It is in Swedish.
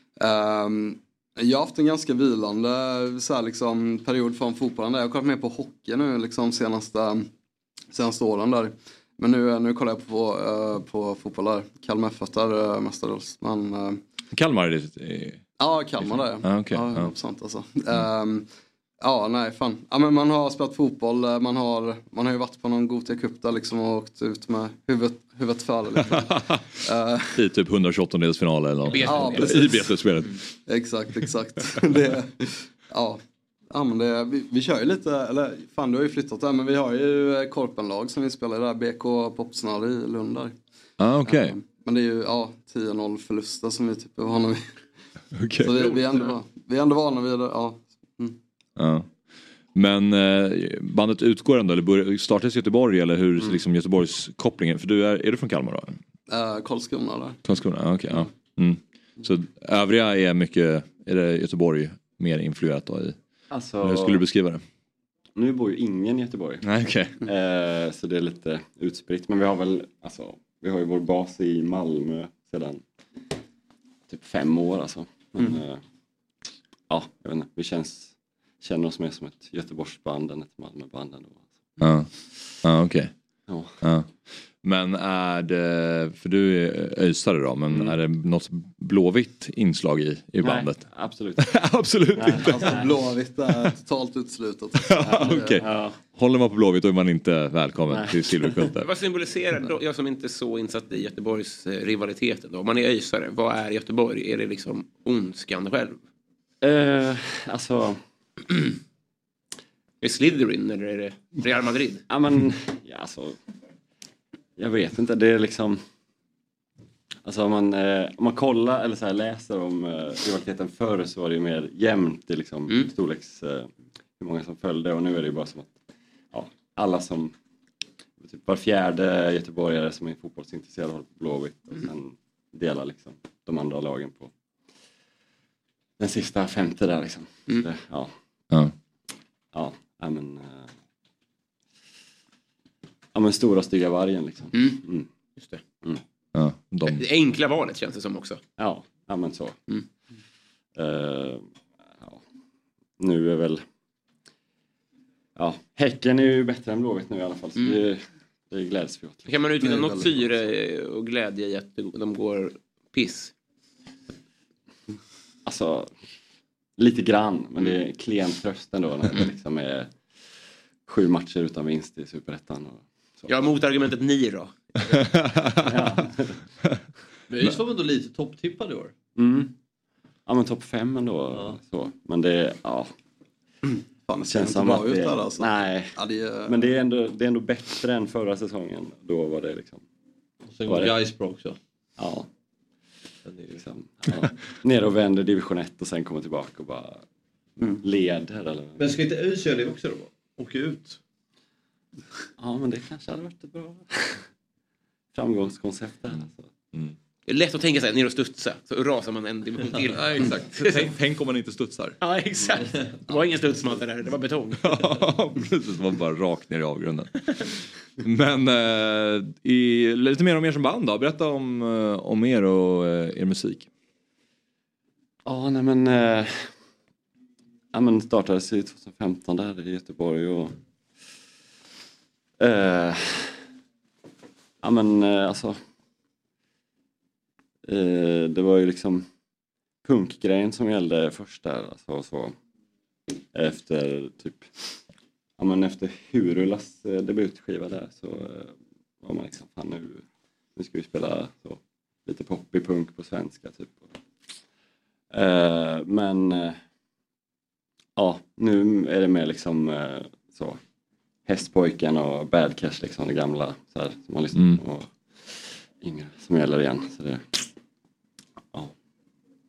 Ehm, jag har haft en ganska vilande så här, liksom, period från fotbollen. Där. Jag har kollat mer på hockey nu liksom, senaste, senaste åren där. Men nu, nu kollar jag på, eh, på fotboll där. Kalmar FF där eh, mestadels. Men, eh, Kalmar är det. eh, ja, Kalmar där Ja, okej, ja. ja. 100% alltså. Ehm, ja, nej fan. Ja, men man har spelat fotboll, eh, man har, man har ju varit på någon Gothia Cup där liksom och åkt ut med huvudet, huvudet för. Liksom. Eh, I typ 128-delsfinalen eller något. Ja, I precis. B-slutspelet. Exakt, exakt. det, ja. Ja, men det, vi, vi kör ju lite, eller fan du har ju flyttat där men vi har ju eh, korpenlag som vi spelar där, BK Popsnare i Lund där. Ah, okej. Men det är ju ja, 10-0 förluster som vi typ är vana vid. Okej. Så vi, vi, är ändå, va- vi är ändå vana vid det, ja. Mm. Ja. Men eh, bandet utgår ändå, eller börjar- startas i Göteborg eller hur Mm. liksom Göteborgs kopplingen? För du är, är du från Kalmar då? Eh, Karlskrona där. Karlskrona? Ah, okej, ja. mm. Så övriga är mycket, är det Göteborg mer influerat då i? Alltså- Eller Hur skulle du beskriva det? Nu bor ju ingen i Göteborg. Nej, okej. Eh, så det är lite utspritt. Men vi har väl, alltså, vi har ju vår bas i Malmö sedan typ fem år alltså. Men, Mm. eh, ja, jag vet inte, vi känns, känner oss mer som ett Göteborgsband än ett Malmöband ändå. Ja, ja okej. Ja. Ja. Men är det, för du är ösare då, men är det något blåvitt inslag i, i bandet? Nej, absolut. absolut Nej, inte. Alltså Blåvitt är totalt utslutet. Ja, okej. Håller man på blåvitt då är man inte välkommen Nej. till Silverkulten. Vad symboliserar, då, jag som inte är så insatt i Göteborgs eh, rivaliteten då, om man är öisare, vad är Göteborg? Är det liksom ondskan själv? Eh, alltså... är det Slytherin eller är det Real Madrid? Ja men, ja, alltså, jag vet inte, det är liksom Alltså om man, eh, om man kollar eller så här, läser om eh, rivaliteten förr så var det ju mer jämnt i liksom, Mm. storleks, eh, hur många som följde och nu är det ju bara som att ja, alla som, typ var fjärde göteborgare som är fotbollsintresserad håller på Blåvitt Mm. och sen delar liksom de andra lagen på den sista femte där liksom. Mm. Så det- Ja. Ja. Ja, ja, men, eh, ja men stora stygga vargen liksom. Mm. Just det. Mm. Ja, de... Det enkla valet känns det som också. Ja, ja men så. Mm. Eh, ja. Nu är väl... Ja, Häcken är ju bättre än Blåvitt nu i alla fall. Så Mm. det, det gläds vi åt. Kan man utvinna Nej, något väldigt. syre och glädje i att de går piss? Alltså, lite grann. Men det är klen tröst ändå när det liksom är sju matcher utan vinst i Superettan. Och... Ja, motargumentet ni då? Men- ÖIS var väl ändå lite topptippad i år? Mm. Ja men topp fem ändå. Så. Men det, ja. Fan, det ser inte bra ut där, alltså. Nej. Ja, det är- Men det är, ändå, det är ändå bättre än förra säsongen. Då var det liksom. Och sen var går det- Gais bra också. Ja. Liksom, ja. Ner och vänder division 1 och sen kommer tillbaka och bara Mm. leder. Eller? Men ska inte ÖIS göra det också då? Åka ut? Ja men det kanske hade varit ett bra framgångskoncept. Där, alltså. Mm. Det är lätt att tänka sig ner och studsa, så rasar man en dimension till. Ja, exakt. Tänk- tänk om man inte studsar. Ja, exakt. Det var ingen studsmatta där, det var betong. Ja, precis. Det var bara rakt ner i avgrunden. Men eh, i, lite mer om er som band då. Berätta om, eh, om er och eh, er musik. Ja, nej men... Eh, ja, men startades i 2015 där i Göteborg och... Eh, ja, men eh, alltså... Eh, det var ju liksom punkgrejen som gällde först där. Alltså, och så. Efter typ... ja, ja, men efter Hurulas eh, debutskiva där så eh, var man liksom, fan nu, nu ska vi spela så, lite poppig punk på svenska typ. Eh, men eh, ja, nu är det mer liksom eh, så Hästpojken och Bad Cash liksom, det gamla så här, som man lyssnar Mm. på och yngre som gäller igen. Så det,